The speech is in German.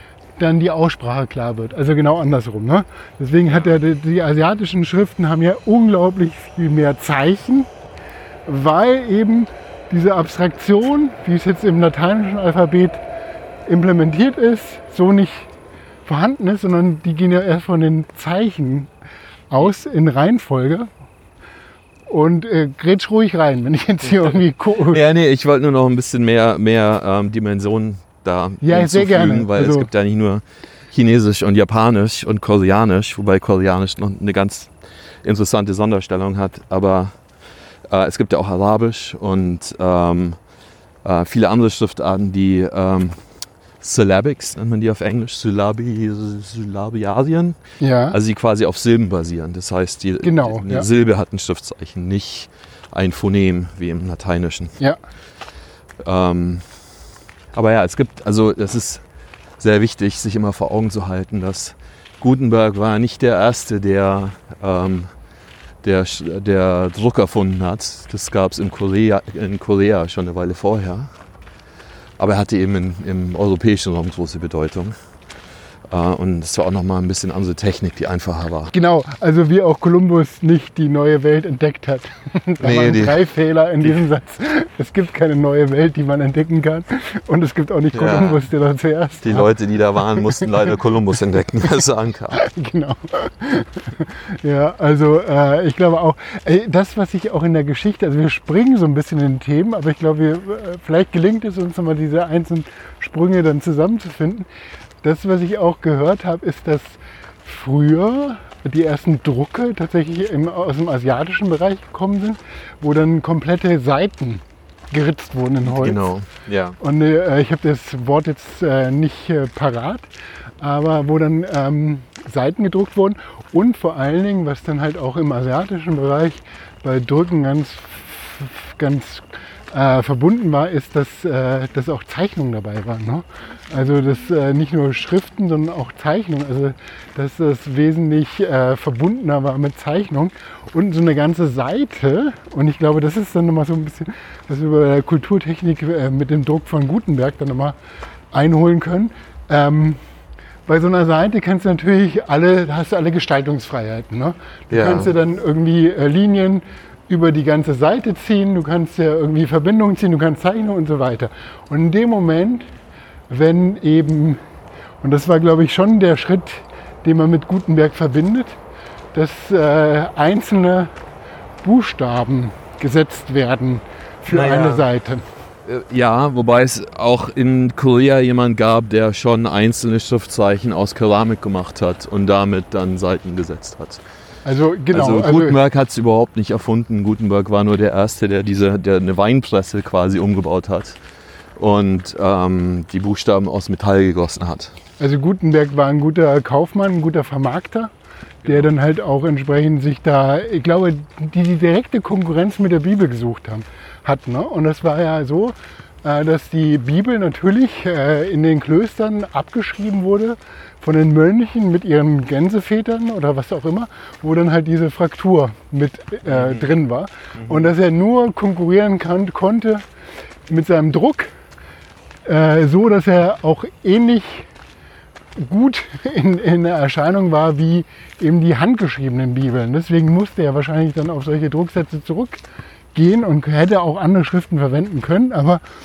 dann die Aussprache klar wird. Also genau andersrum. Ne? Deswegen hat die, die asiatischen Schriften haben ja unglaublich viel mehr Zeichen, weil eben diese Abstraktion, wie es jetzt im lateinischen Alphabet implementiert ist, so nicht vorhanden ist, sondern die gehen ja erst von den Zeichen aus in Reihenfolge. Und äh, grätsch ruhig rein, wenn ich jetzt hier irgendwie gucke. Ja, nee, ich wollte nur noch ein bisschen mehr, mehr ähm, Dimensionen da Ja, sehr gerne. weil es Also- gibt ja nicht nur Chinesisch und Japanisch und Koreanisch, wobei Koreanisch noch eine ganz interessante Sonderstellung hat, aber äh, es gibt ja auch Arabisch und ähm, äh, viele andere Schriftarten, die ähm, Syllabics nennt man die auf Englisch, Syllabi, Syllabiasien, Ja, also die quasi auf Silben basieren. Das heißt, die, Genau, eine ja. Silbe hat ein Schriftzeichen, nicht ein Phonem wie im Lateinischen. ja, Ähm, aber ja, es gibt, also es ist sehr wichtig, sich immer vor Augen zu halten, dass Gutenberg war nicht der Erste, der, ähm, der, der Druck erfunden hat. Das gab es in Korea, in Korea schon eine Weile vorher. Aber er hatte eben in, im europäischen Raum große Bedeutung. Äh, und es war auch nochmal ein bisschen andere Technik, die einfacher war. genau. Also wie auch Kolumbus nicht die neue Welt entdeckt hat. da Nee, waren die- drei Fehler in diesem Satz. Es gibt keine neue Welt, die man entdecken kann. Und es gibt auch nicht Ja. Kolumbus, der da zuerst Die war. Leute, die da waren, mussten leider Kolumbus entdecken, als er ankam. Genau. Ja, also äh, ich glaube auch, ey, das, was ich auch in der Geschichte, also wir springen so ein bisschen in den Themen, aber ich glaube, wir, äh, vielleicht gelingt es uns nochmal diese einzelnen Sprünge dann zusammenzufinden. Das, was ich auch gehört habe, ist, dass früher die ersten Drucke tatsächlich im, aus dem asiatischen Bereich gekommen sind, wo dann komplette Seiten geritzt wurden in Holz. Genau, ja. Und äh, ich habe das Wort jetzt äh, nicht äh, parat, aber wo dann ähm, Seiten gedruckt wurden und vor allen Dingen, was dann halt auch im asiatischen Bereich bei Drücken ganz, ganz äh, verbunden war, ist, dass, äh, dass auch Zeichnungen dabei waren. Ne? Also dass äh, nicht nur Schriften, sondern auch Zeichnungen. Also dass das wesentlich äh, verbundener war mit Zeichnungen und so eine ganze Seite. Und ich glaube, das ist dann nochmal so ein bisschen, was wir bei der Kulturtechnik äh, mit dem Druck von Gutenberg dann nochmal einholen können. Ähm, bei so einer Seite kannst du natürlich alle, da hast du alle Gestaltungsfreiheiten. Ne? Du Ja. kannst ja dann irgendwie äh, Linien über die ganze Seite ziehen, du kannst ja irgendwie Verbindungen ziehen, du kannst zeichnen und so weiter. Und in dem Moment, wenn eben, und das war glaube ich schon der Schritt, den man mit Gutenberg verbindet, dass äh, einzelne Buchstaben gesetzt werden für Naja. eine Seite. Äh, Ja, wobei es auch in Korea jemand gab, der schon einzelne Schriftzeichen aus Keramik gemacht hat und damit dann Seiten gesetzt hat. Also genau. also also- Gutenberg hat es überhaupt nicht erfunden. Gutenberg war nur der Erste, der diese, der eine Weinpresse quasi umgebaut hat und ähm, die Buchstaben aus Metall gegossen hat. Also Gutenberg war ein guter Kaufmann, ein guter Vermarkter, der dann halt auch entsprechend sich da, ich glaube, die die direkte Konkurrenz mit der Bibel gesucht haben, hat. Ne? Und das war ja so, dass die Bibel natürlich äh, in den Klöstern abgeschrieben wurde von den Mönchen mit ihren Gänsevätern oder was auch immer, wo dann halt diese Fraktur mit äh, drin war. Und dass er nur konkurrieren kann, konnte mit seinem Druck, äh, so dass er auch ähnlich gut in, in der Erscheinung war wie eben die handgeschriebenen Bibeln. Deswegen musste er wahrscheinlich dann auf solche Drucksätze zurückgehen und hätte auch andere Schriften verwenden können. Aber